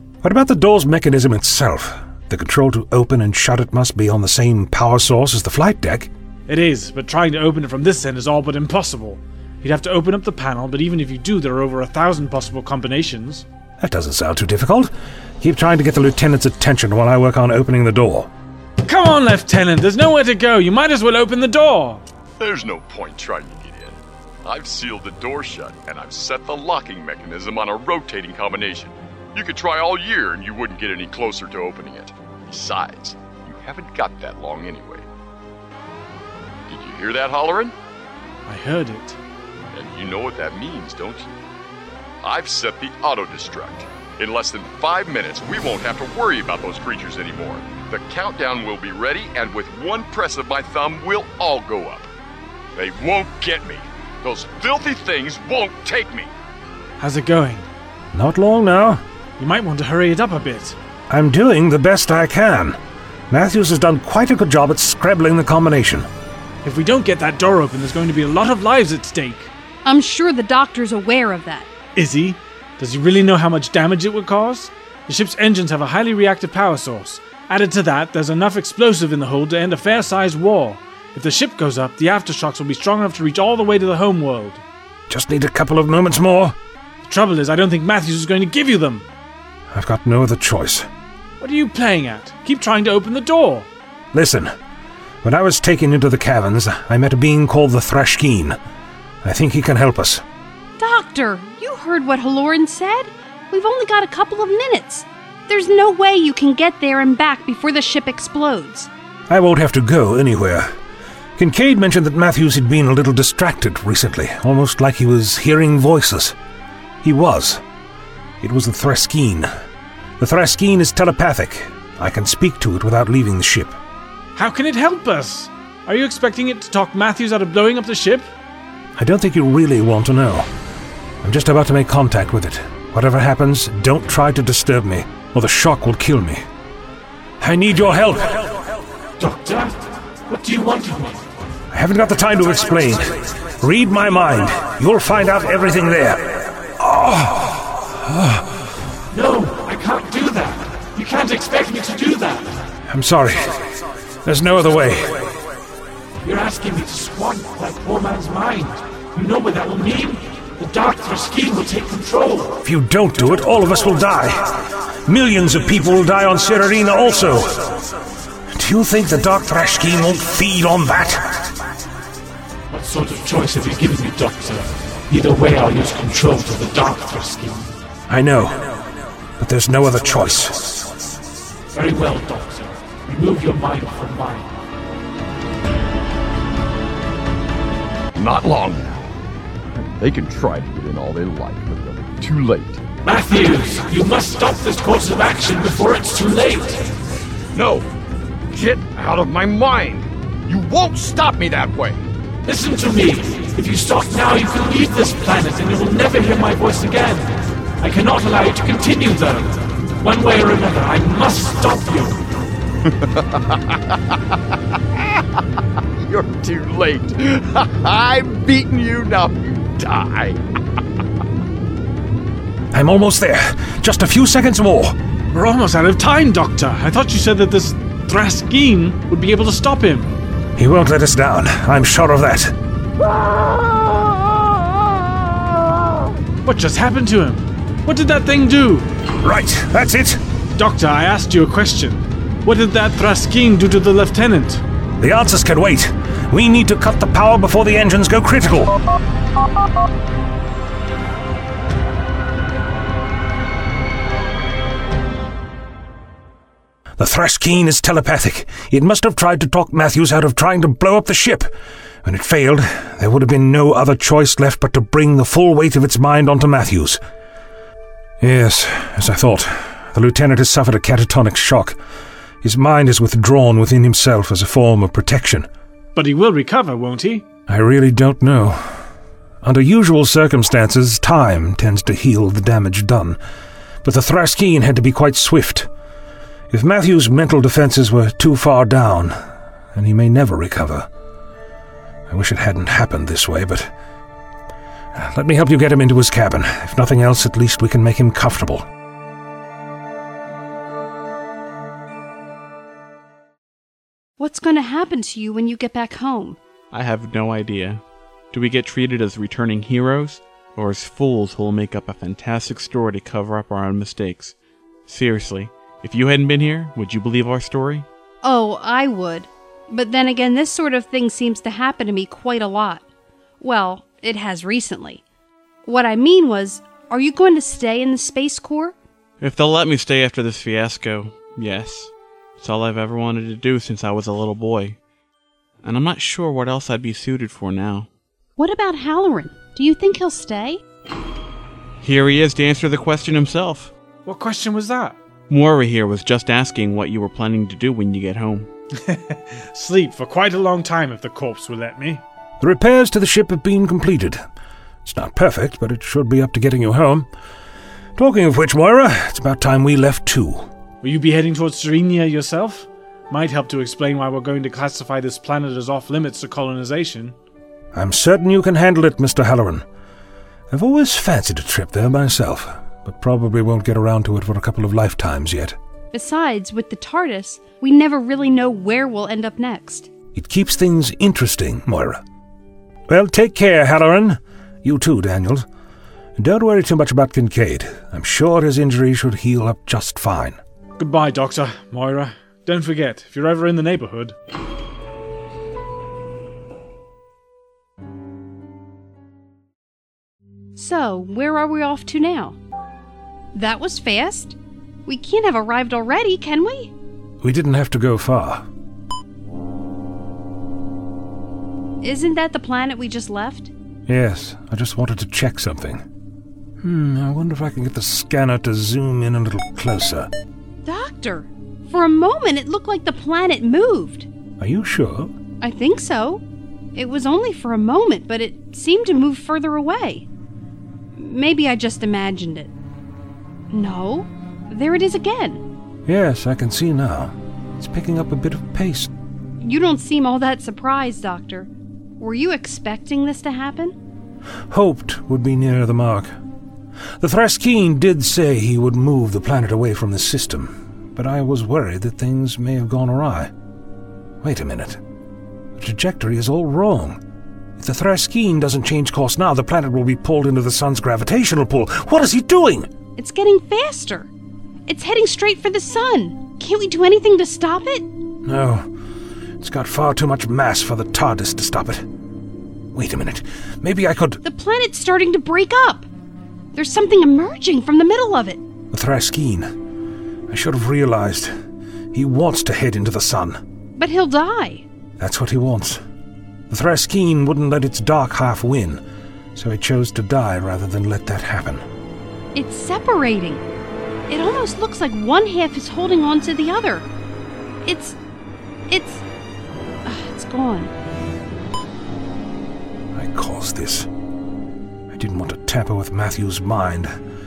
What about the door's mechanism itself? The control to open and shut it must be on the same power source as the flight deck. It is, but trying to open it from this end is all but impossible. You'd have to open up the panel, but even if you do, there are over a thousand possible combinations. That doesn't sound too difficult. Keep trying to get the lieutenant's attention while I work on opening the door. Come on, Lieutenant, there's nowhere to go. You might as well open the door. There's no point trying to get in. I've sealed the door shut, and I've set the locking mechanism on a rotating combination. You could try all year and you wouldn't get any closer to opening it. Besides, you haven't got that long anyway. Did you hear that Halloran? I heard it. And you know what that means, don't you? I've set the auto destruct. In less than five minutes, we won't have to worry about those creatures anymore. The countdown will be ready, and with one press of my thumb, we'll all go up. They won't get me. Those filthy things won't take me. How's it going? Not long now. You might want to hurry it up a bit. I'm doing the best I can. Matthews has done quite a good job at scrabbling the combination. If we don't get that door open, there's going to be a lot of lives at stake. I'm sure the doctor's aware of that. Is he? Does he really know how much damage it would cause? The ship's engines have a highly reactive power source. Added to that, there's enough explosive in the hold to end a fair sized war. If the ship goes up, the aftershocks will be strong enough to reach all the way to the home world. Just need a couple of moments more. The trouble is, I don't think Matthews is going to give you them. I've got no other choice. What are you playing at? Keep trying to open the door. Listen, when I was taken into the caverns, I met a being called the Thrashkeen. I think he can help us. Doctor, you heard what Halloran said? We've only got a couple of minutes. There's no way you can get there and back before the ship explodes. I won't have to go anywhere. Kincaid mentioned that Matthews had been a little distracted recently, almost like he was hearing voices. He was. It was the Thraskeen. The Thraskeen is telepathic. I can speak to it without leaving the ship. How can it help us? Are you expecting it to talk Matthews out of blowing up the ship? I don't think you really want to know. I'm just about to make contact with it. Whatever happens, don't try to disturb me, or the shock will kill me. I need your help. Doctor, what do you want of me? I haven't got the time to explain. Read my mind. You'll find out everything there. No, I can't do that. You can't expect me to do that. I'm sorry. There's no other way. You're asking me to squat that poor man's mind. You know what that will mean? The Dark Thraskeen will take control. If you don't do it, all of us will die. Millions of people will die on Serarina also. Do you think the Dark Thrashkeen won't feed on that? What sort of choice have you given me, Doctor? Either way, I'll use control to the Dark Thrashkeen. I know, but there's no other choice. Very well, Doctor. Remove your mind from mine. Not long now. They can try to get in all they like, but they'll be too late. Matthews, you must stop this course of action before it's too late. No! Get out of my mind! You won't stop me that way! Listen to me. If you stop now, you can leave this planet and you will never hear my voice again. I cannot allow you to continue, though. One way or another, I must stop you. You're too late. I've beaten you, now you die. I'm almost there. Just a few seconds more. We're almost out of time, Doctor. I thought you said that this Thraskeen would be able to stop him. He won't let us down. I'm sure of that. What just happened to him? What did that thing do? Right, that's it. Doctor, I asked you a question. What did that Thraskeen do to the lieutenant? The answers can wait. We need to cut the power before the engines go critical. The Thrashkeen is telepathic. It must have tried to talk Matthews out of trying to blow up the ship. When it failed, there would have been no other choice left but to bring the full weight of its mind onto Matthews. Yes, as I thought, the lieutenant has suffered a catatonic shock. His mind is withdrawn within himself as a form of protection. But he will recover, won't he? I really don't know. Under usual circumstances, time tends to heal the damage done, but the Thraskeen had to be quite swift. If Matthew's mental defenses were too far down, then he may never recover. I wish it hadn't happened this way, but. Uh, let me help you get him into his cabin. If nothing else, at least we can make him comfortable. What's going to happen to you when you get back home? I have no idea. Do we get treated as returning heroes, or as fools who will make up a fantastic story to cover up our own mistakes? Seriously, if you hadn't been here, would you believe our story? Oh, I would. But then again, this sort of thing seems to happen to me quite a lot. Well, it has recently. What I mean was, are you going to stay in the Space Corps? If they'll let me stay after this fiasco, yes. It's all I've ever wanted to do since I was a little boy. And I'm not sure what else I'd be suited for now. What about Halloran? Do you think he'll stay? Here he is to answer the question himself. What question was that? Moira here was just asking what you were planning to do when you get home. Sleep for quite a long time if the corpse will let me. The repairs to the ship have been completed. It's not perfect, but it should be up to getting you home. Talking of which, Moira, it's about time we left too. Will you be heading towards Serenia yourself? Might help to explain why we're going to classify this planet as off limits to colonization. I'm certain you can handle it, Mr. Halloran. I've always fancied a trip there myself, but probably won't get around to it for a couple of lifetimes yet. Besides, with the TARDIS, we never really know where we'll end up next. It keeps things interesting, Moira. Well, take care, Halloran. You too, Daniels. Don't worry too much about Kincaid. I'm sure his injury should heal up just fine. Goodbye, Doctor, Moira. Don't forget, if you're ever in the neighborhood. So, where are we off to now? That was fast. We can't have arrived already, can we? We didn't have to go far. Isn't that the planet we just left? Yes, I just wanted to check something. Hmm, I wonder if I can get the scanner to zoom in a little closer. Doctor, for a moment it looked like the planet moved. Are you sure? I think so. It was only for a moment, but it seemed to move further away. Maybe I just imagined it. No, there it is again. Yes, I can see now. It's picking up a bit of pace. You don't seem all that surprised, Doctor. Were you expecting this to happen? Hoped would be near the mark. The Thraskeen did say he would move the planet away from the system, but I was worried that things may have gone awry. Wait a minute. The trajectory is all wrong. If the Thraskeen doesn't change course now, the planet will be pulled into the sun's gravitational pull. What is he doing? It's getting faster. It's heading straight for the sun. Can't we do anything to stop it? No, it's got far too much mass for the TARDIS to stop it. Wait a minute. Maybe I could. The planet's starting to break up. There's something emerging from the middle of it. The Thraskeen. I should have realized. He wants to head into the sun. But he'll die. That's what he wants. The Thraskeen wouldn't let its dark half win, so it chose to die rather than let that happen. It's separating. It almost looks like one half is holding on to the other. It's. It's. Uh, it's gone. I caused this. Didn't want to tamper with Matthew's mind,